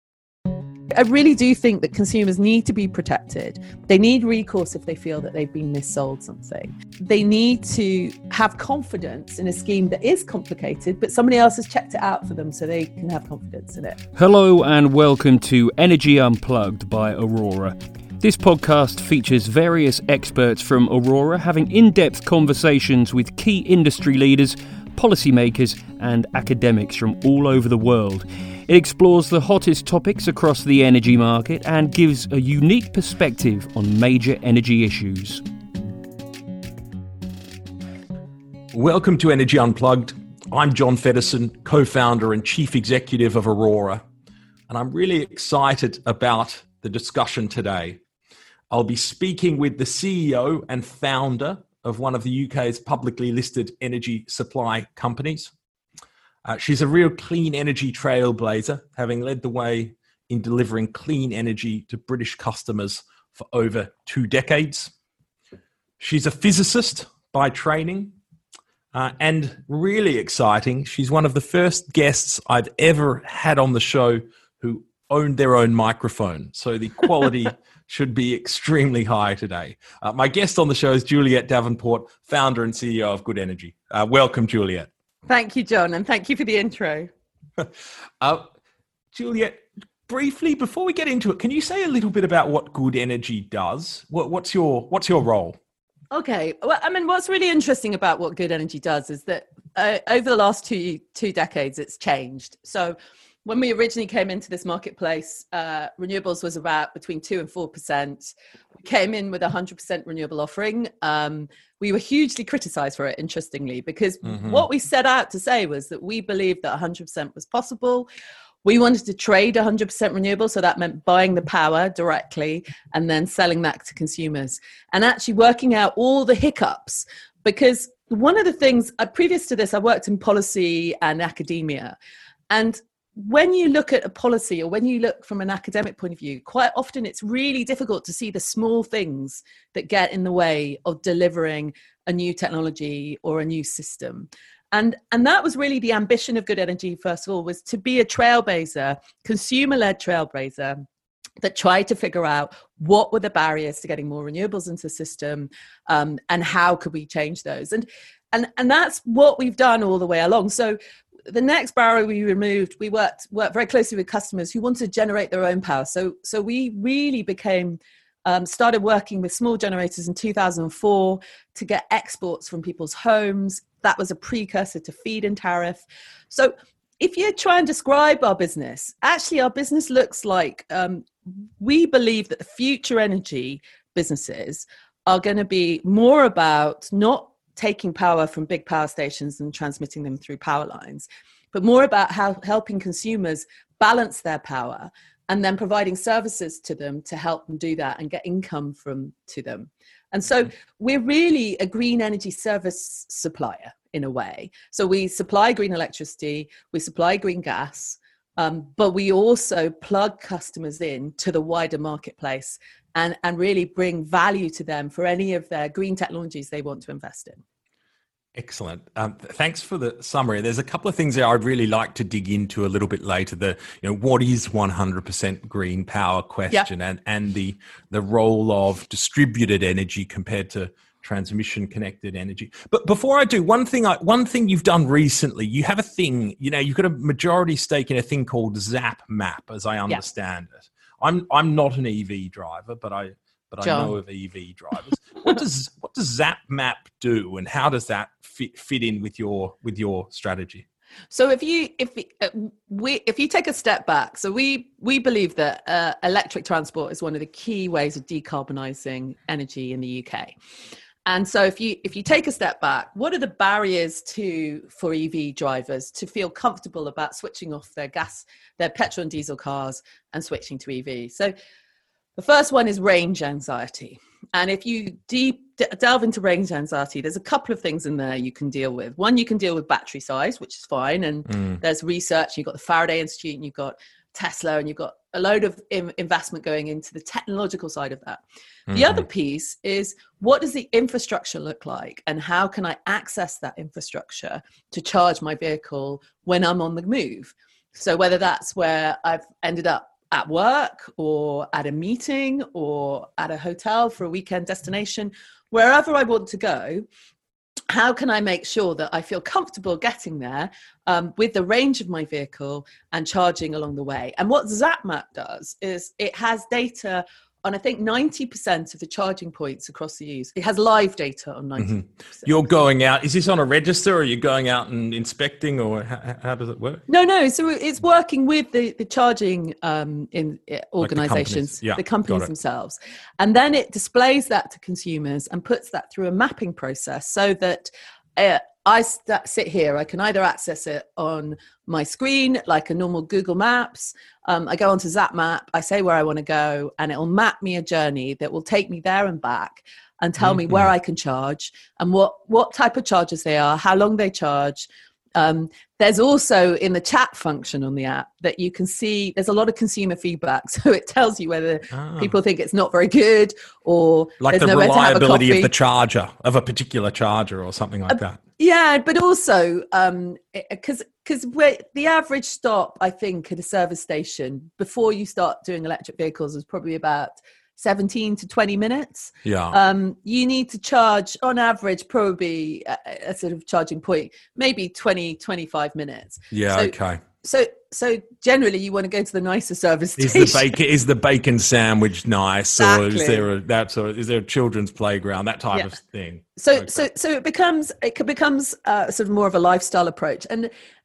I really do think that consumers need to be protected. They need recourse if they feel that they've been missold something. They need to have confidence in a scheme that is complicated, but somebody else has checked it out for them so they can have confidence in it. Hello, and welcome to Energy Unplugged by Aurora. This podcast features various experts from Aurora having in depth conversations with key industry leaders, policymakers, and academics from all over the world. It explores the hottest topics across the energy market and gives a unique perspective on major energy issues. Welcome to Energy Unplugged. I'm John Feddersen, co founder and chief executive of Aurora, and I'm really excited about the discussion today. I'll be speaking with the CEO and founder of one of the UK's publicly listed energy supply companies. Uh, she's a real clean energy trailblazer, having led the way in delivering clean energy to British customers for over two decades. She's a physicist by training, uh, and really exciting, she's one of the first guests I've ever had on the show who owned their own microphone. So the quality should be extremely high today. Uh, my guest on the show is Juliet Davenport, founder and CEO of Good Energy. Uh, welcome, Juliet. Thank you, John, and thank you for the intro. uh, Juliet, briefly before we get into it, can you say a little bit about what Good Energy does? What, what's your what's your role? Okay, well, I mean, what's really interesting about what Good Energy does is that uh, over the last two two decades, it's changed. So when we originally came into this marketplace, uh, renewables was about between two and four percent. We came in with a hundred percent renewable offering. Um, we were hugely criticised for it, interestingly, because mm-hmm. what we set out to say was that we believed that hundred percent was possible. We wanted to trade 100% renewable, so that meant buying the power directly and then selling that to consumers, and actually working out all the hiccups. Because one of the things, uh, previous to this, I worked in policy and academia, and when you look at a policy or when you look from an academic point of view, quite often it's really difficult to see the small things that get in the way of delivering a new technology or a new system. And, and that was really the ambition of Good Energy, first of all, was to be a trailblazer, consumer led trailblazer that tried to figure out what were the barriers to getting more renewables into the system um, and how could we change those. And and and that's what we've done all the way along so the next barrier we removed, we worked worked very closely with customers who wanted to generate their own power. So so we really became um, started working with small generators in 2004 to get exports from people's homes. That was a precursor to feed-in tariff. So if you try and describe our business, actually our business looks like um, we believe that the future energy businesses are going to be more about not taking power from big power stations and transmitting them through power lines, but more about how helping consumers balance their power and then providing services to them to help them do that and get income from to them. And so mm-hmm. we're really a green energy service supplier in a way. So we supply green electricity, we supply green gas, um, but we also plug customers in to the wider marketplace and, and really bring value to them for any of their green technologies they want to invest in. Excellent. Um, thanks for the summary. There's a couple of things that I'd really like to dig into a little bit later. The you know what is 100% green power question yep. and and the the role of distributed energy compared to transmission connected energy. But before I do, one thing I, one thing you've done recently, you have a thing, you know, you've got a majority stake in a thing called Zap Map, as I understand it. I'm I'm not an EV driver, but I but John. I know of EV drivers. what does what does Zap Map do, and how does that fit fit in with your with your strategy? So if you if uh, we if you take a step back, so we we believe that uh, electric transport is one of the key ways of decarbonising energy in the UK. And so if you if you take a step back, what are the barriers to for EV drivers to feel comfortable about switching off their gas, their petrol and diesel cars and switching to EV? So The first one is range anxiety. And if you deep delve into range anxiety, there's a couple of things in there you can deal with. One, you can deal with battery size, which is fine. And mm. there's research. You've got the Faraday Institute and you've got Tesla and you've got a load of investment going into the technological side of that. The mm-hmm. other piece is what does the infrastructure look like and how can I access that infrastructure to charge my vehicle when I'm on the move? So whether that's where I've ended up at work or at a meeting or at a hotel for a weekend destination, wherever I want to go, how can I make sure that I feel comfortable getting there um, with the range of my vehicle and charging along the way? And what ZapMap does is it has data on I think 90% of the charging points across the use. It has live data on 90 mm-hmm. You're going out, is this on a register or are you going out and inspecting or how, how does it work? No, no. So it's working with the, the charging um, in uh, organizations, like the companies, yeah, the companies themselves. And then it displays that to consumers and puts that through a mapping process so that uh, I st- sit here. I can either access it on my screen, like a normal Google Maps. Um, I go onto ZapMap, I say where I want to go, and it'll map me a journey that will take me there and back and tell mm-hmm. me where I can charge and what, what type of charges they are, how long they charge, um, there's also in the chat function on the app that you can see there's a lot of consumer feedback. So it tells you whether ah. people think it's not very good or like the reliability of the charger, of a particular charger or something like that. Yeah, but also because um, because the average stop, I think, at a service station before you start doing electric vehicles is probably about 17 to 20 minutes. Yeah. Um, you need to charge on average probably a, a, sort of charging point, maybe 20, 25 minutes. Yeah, so, okay. So so generally you want to go to the nicer service station. Is the bacon is the bacon sandwich nice exactly. or is there a that sort of, is there a children's playground, that type yeah. of thing? So okay. so so it becomes it becomes uh, sort of more of a lifestyle approach. And